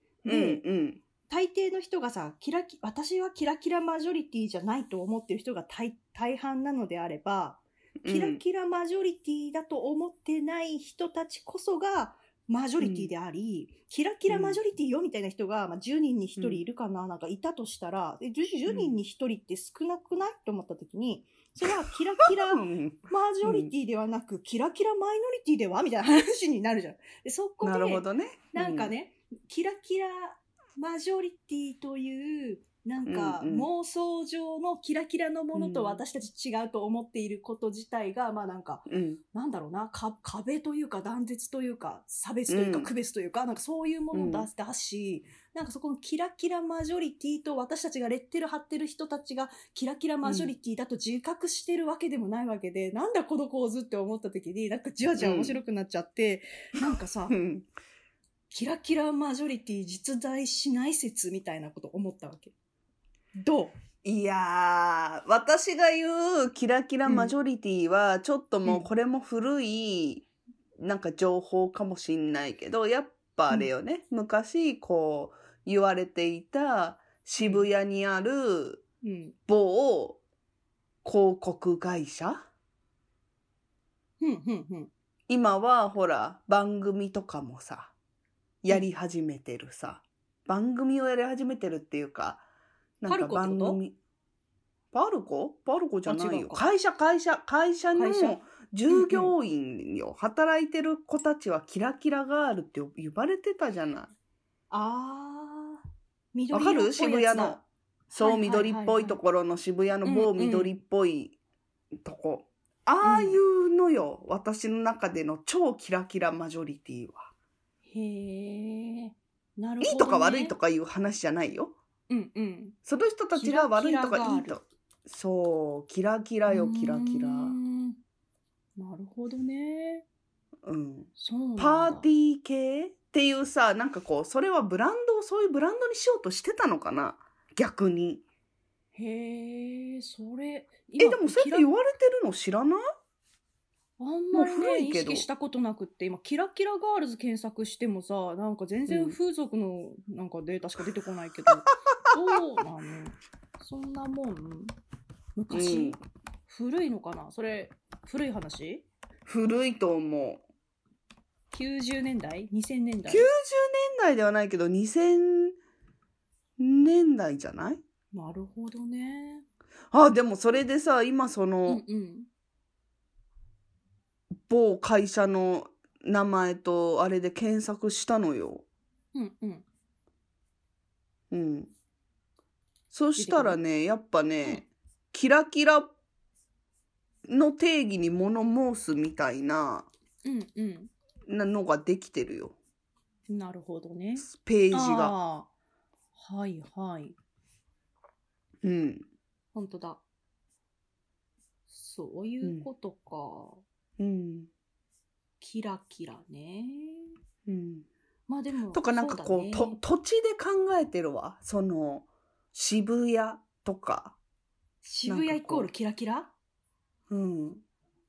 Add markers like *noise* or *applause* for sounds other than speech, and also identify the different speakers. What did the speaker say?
Speaker 1: うん。
Speaker 2: で、
Speaker 1: うん。
Speaker 2: 大抵の人がさ、キラキ、私はキラキラマジョリティじゃないと思ってる人が大大半なのであれば、
Speaker 1: うん
Speaker 2: キラキラマジョリティだと思ってない人たちこそが、マジョリティであり、キラキラマジョリティよみたいな人が、まあ、10人に1人いるかな、なんかいたとしたら、え 10, 10人に1人って少なくないと思った時
Speaker 1: *laughs*
Speaker 2: に、それはキラキラ
Speaker 1: う
Speaker 2: マ
Speaker 1: ん
Speaker 2: ジョリティではなく、キラキラマイノリティではみたいな話になるじゃん。でそこで、
Speaker 1: なるほどね。
Speaker 2: なんかね、キラキラマジョリティという、なんか
Speaker 1: うんうん
Speaker 2: 妄想上のキラキラのもの
Speaker 1: う
Speaker 2: と
Speaker 1: ん
Speaker 2: 私たち違うと思っていること自体が、まあなんか、
Speaker 1: うん。
Speaker 2: なんだろうな、か壁というか断絶というか、差別というか
Speaker 1: うん
Speaker 2: 区別というか、なんかそういうものだ,、だし、なんかそこのキラキラマジョリティと私たちがレッテル貼ってる人たちがキラキラマジョリティだと自覚してるわけでもないわけで、なんだこの構図って思った時に、なんかじわじわ面白くなっちゃって、なんかさ
Speaker 1: う、ん。
Speaker 2: キラキラマジョリティ実在しない説みたいなこと思ったわけ。どう
Speaker 1: いやー、私が言うキラキラマジョリティは、ちょっともうこれも古い、なんか情報かもしんないけど、やっぱあれよね、昔こう言われていた渋谷にある
Speaker 2: うん。
Speaker 1: 某広告会社
Speaker 2: うん、うん、うん。
Speaker 1: 今はほら番組とかもさやり始めてるさ、番組をやり始めてるっていうかなんか番組パルコパルコじゃな
Speaker 2: あ
Speaker 1: い
Speaker 2: 違
Speaker 1: よ
Speaker 2: うか
Speaker 1: 会社会社会社の
Speaker 2: 会社
Speaker 1: 従業員よ、働いてる子たちはキラキラガールって呼ばれてたじゃない
Speaker 2: あー。緑
Speaker 1: わ
Speaker 2: 色
Speaker 1: か
Speaker 2: っぽい
Speaker 1: る
Speaker 2: やつだ
Speaker 1: 渋谷の。そう、
Speaker 2: はいはいはいはい
Speaker 1: 緑っぽいところの渋谷の
Speaker 2: うん
Speaker 1: 某
Speaker 2: うん
Speaker 1: 緑っぽいとこ、ああいうのよ、私の中での超キラキラマジョリティは。
Speaker 2: へえ。なるほど、ね。
Speaker 1: いいとか悪いと。かいう話じゃないよ。
Speaker 2: うん、うん。
Speaker 1: その人たちが悪いとか
Speaker 2: キラ
Speaker 1: いい
Speaker 2: キラガー
Speaker 1: と。そう、キラキラよ、キラキラ。
Speaker 2: うー
Speaker 1: うん
Speaker 2: なるほどね。
Speaker 1: ん。
Speaker 2: そうなんだ。
Speaker 1: パーテ
Speaker 2: ィー。
Speaker 1: ィー系っていうさ、なんかこう、それはブランドをそういうブランドにしようとしてたのかな逆に。
Speaker 2: へえ、それ。
Speaker 1: え、
Speaker 2: 今
Speaker 1: でもそれって言われてるの知らない
Speaker 2: あんまり
Speaker 1: もう古
Speaker 2: ね、
Speaker 1: い
Speaker 2: 意
Speaker 1: けど
Speaker 2: 識したことなくって、今、キラキラガールズ検索してもさ、なんか全然
Speaker 1: うん
Speaker 2: 風俗のなんかデータしか出てこ
Speaker 1: *laughs*
Speaker 2: ないけど、どうなのそんなもん昔、
Speaker 1: うん
Speaker 2: 古いのかなそれ、古い話
Speaker 1: 古いと思う。
Speaker 2: ?90 年代 ?2000 年代
Speaker 1: 90年代ではないけど、2000年代じゃない
Speaker 2: なるほどね。
Speaker 1: あ、でもそれでさ、今その、
Speaker 2: うんうん。
Speaker 1: 某会社の名前とあれで検索したのよ。
Speaker 2: うんうん。
Speaker 1: うん。そしたらね、やっぱね、キラキラの定義に物申すみたいな
Speaker 2: うんう
Speaker 1: なのができてるよ。
Speaker 2: ん。なるほどね。
Speaker 1: ページが。
Speaker 2: ああ。はいはい。
Speaker 1: うん。
Speaker 2: 本当だ。そういうことか。
Speaker 1: うん。
Speaker 2: キラキラね。
Speaker 1: うん。
Speaker 2: まあでも。
Speaker 1: とかなんかこう
Speaker 2: そうだね
Speaker 1: と、土地で考えてるわ。その、渋谷とか。
Speaker 2: 渋谷イコー
Speaker 1: なんかこう
Speaker 2: ルキラキラ
Speaker 1: うん。